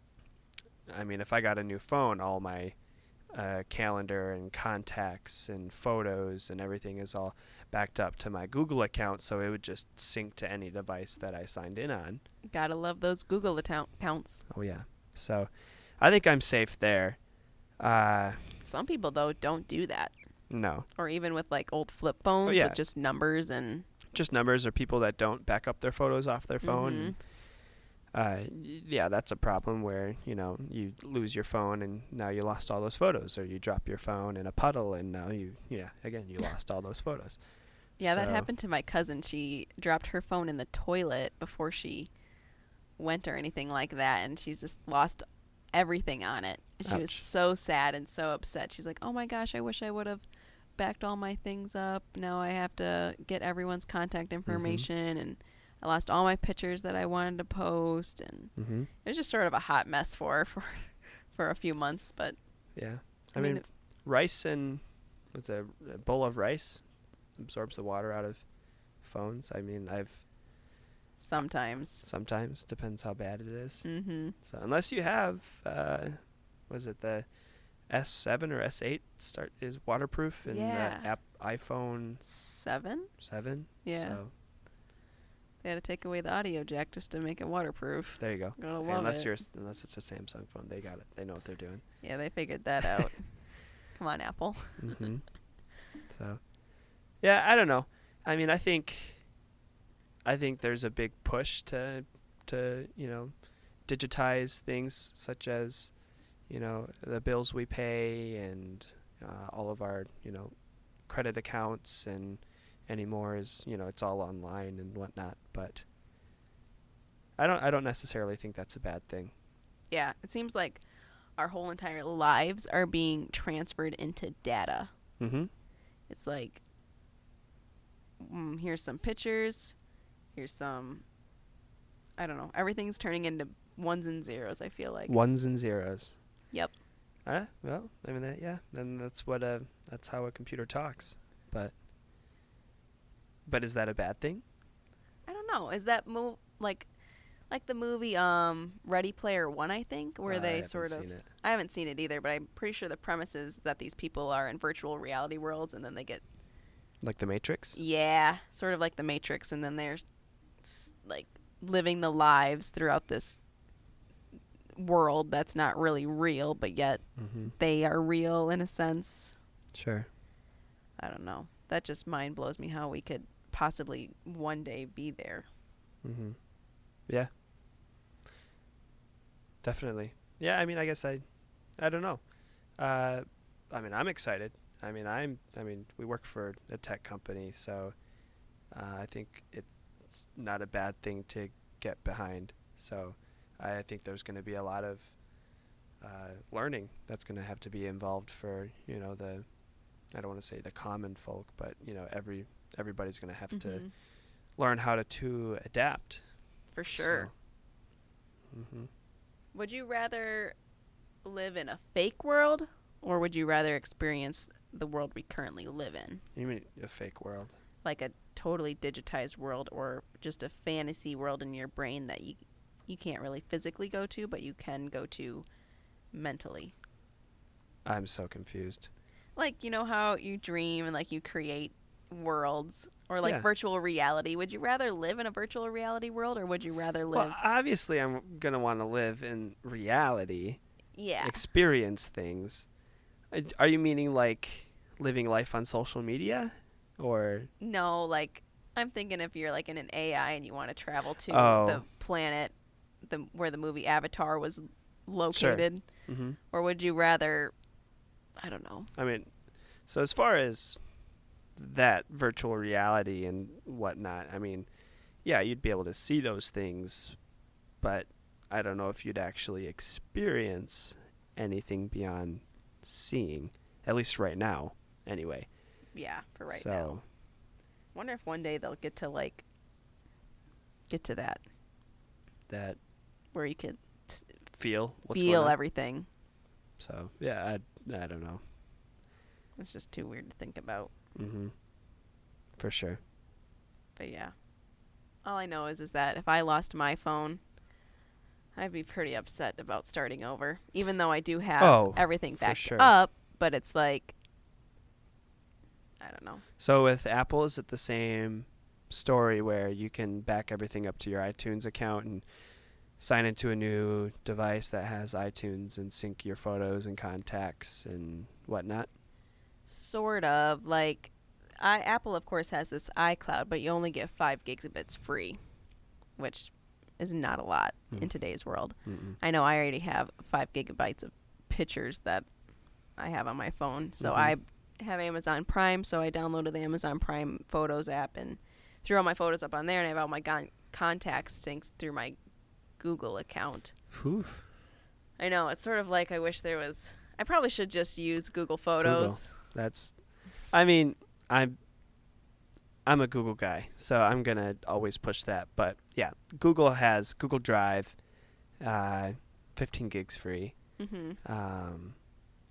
I mean, if I got a new phone, all my uh, calendar and contacts and photos and everything is all backed up to my Google account, so it would just sync to any device that I signed in on. Gotta love those Google account counts. Oh yeah. So I think I'm safe there. Uh Some people though don't do that, no. or even with like old flip phones yeah. with just numbers and. Just numbers or people that don't back up their photos off their phone. Mhm. and, Uh yeah, that's a problem where, you know, you lose your phone and now you lost all those photos or you drop your phone in a puddle and now you yeah, again, you lost all those photos. Yeah, that happened to my cousin. She dropped her phone in the toilet before she went or anything like that, and she's just lost everything on it. She was so sad and so upset. She's like, "Oh my gosh, I wish I would have backed all my things up. Now I have to get everyone's contact Mm-hmm. information, and I lost all my pictures that I wanted to post, and Mhm. it was just sort of a hot mess for her for for a few months. But Yeah. I, I, mean, mean, rice and what's a, a bowl of rice absorbs the water out of phones. I mean, I've sometimes. sometimes depends how bad it is. Mm-hmm. So unless you have, uh, was it the S7 or S8 start is waterproof in Yeah. the app iPhone Seven. 7. Yeah. So They had to take away the audio jack just to make it waterproof. there you go. Okay, love unless it. you're unless it's a Samsung phone, they got it. They know what they're doing. Yeah, they figured that out. Come on, Apple. hmm so, yeah, I don't know. I mean, I think, I think there's a big push to, to you know, digitize things such as, you know, the bills we pay and uh, all of our, you know, credit accounts and anymore is, you know, it's all online and whatnot. But I don't, I don't necessarily think that's a bad thing. Yeah, it seems like our whole entire lives are being transferred into data. Mm-hmm. It's like, mm, here's some pictures, here's some, I don't know, everything's turning into ones and zeros, I feel like. Ones and zeros. Yep. Ah, well, I mean, that, yeah, then that's what uh, that's how a computer talks. But, but is that a bad thing? I don't know. Is that move like, like the movie um Ready Player One? I think where I they sort of. I haven't seen it either, but I'm pretty sure the premise is that these people are in virtual reality worlds, and then they get like the Matrix. Yeah, sort of like the Matrix, and then they're like living the lives throughout this world that's not really real, but yet Mm-hmm. they are real in a sense. Sure. I don't know. That just mind blows me how we could possibly one day be there. Mm-hmm. Yeah. Definitely. Yeah. I mean, I guess I, I don't know. Uh, I mean, I'm excited. I mean, I'm. I mean, we work for a tech company, so uh, I think it's not a bad thing to get behind. So I think there's going to be a lot of uh, learning that's going to have to be involved for you know the. I don't want to say the common folk, but you know every everybody's going to have to Mhm. learn how to to adapt. For sure. hmm Would you rather live in a fake world or would you rather experience the world we currently live in? You mean a fake world? Like a totally digitized world or just a fantasy world in your brain that you you can't really physically go to but you can go to mentally. I'm so confused. Like, you know how you dream and like you create worlds Or like Yeah. virtual reality. Would you rather live in a virtual reality world or would you rather live Well, obviously, I'm gonna want to live in reality, Yeah. experience things. Are you meaning like living life on social media, or No, like I'm thinking if you're like in an AI and you want to travel to Oh. the planet the where the movie Avatar was located, hmm or would you rather I don't know. I mean, so as far as that virtual reality and whatnot, I mean, yeah, you'd be able to see those things, but I don't know if you'd actually experience anything beyond seeing, at least right now, anyway. Yeah, for right so, now. Wonder if one day they'll get to like get to that that where you could feel what's feel going on. everything. So yeah, I I don't know. It's just too weird to think about. Mm-hmm. For sure. But yeah. All I know is is that if I lost my phone, I'd be pretty upset about starting over. Even though I do have Oh, everything backed sure. up, but it's like I don't know. So with Apple, is it the same story where you can back everything up to your iTunes account and sign into a new device that has iTunes and sync your photos and contacts and whatnot? Sort of like I Apple of course has this iCloud, but you only get 5 gigabits free, which is not a lot Hmm. in today's world. Mm-mm. I know I already have 5 gigabytes of pictures that I have on my phone. So Mhm. I have Amazon Prime, so I downloaded the Amazon Prime Photos app and threw all my photos up on there and I have all my gon- contacts synced through my Google account. Whew. I know, it's sort of like I wish there was I probably should just use Google Photos. That's, I mean, I'm, I'm a Google guy, so I'm gonna always push that. But yeah, Google has Google Drive, uh, 15 gigs free. Mhm. Um,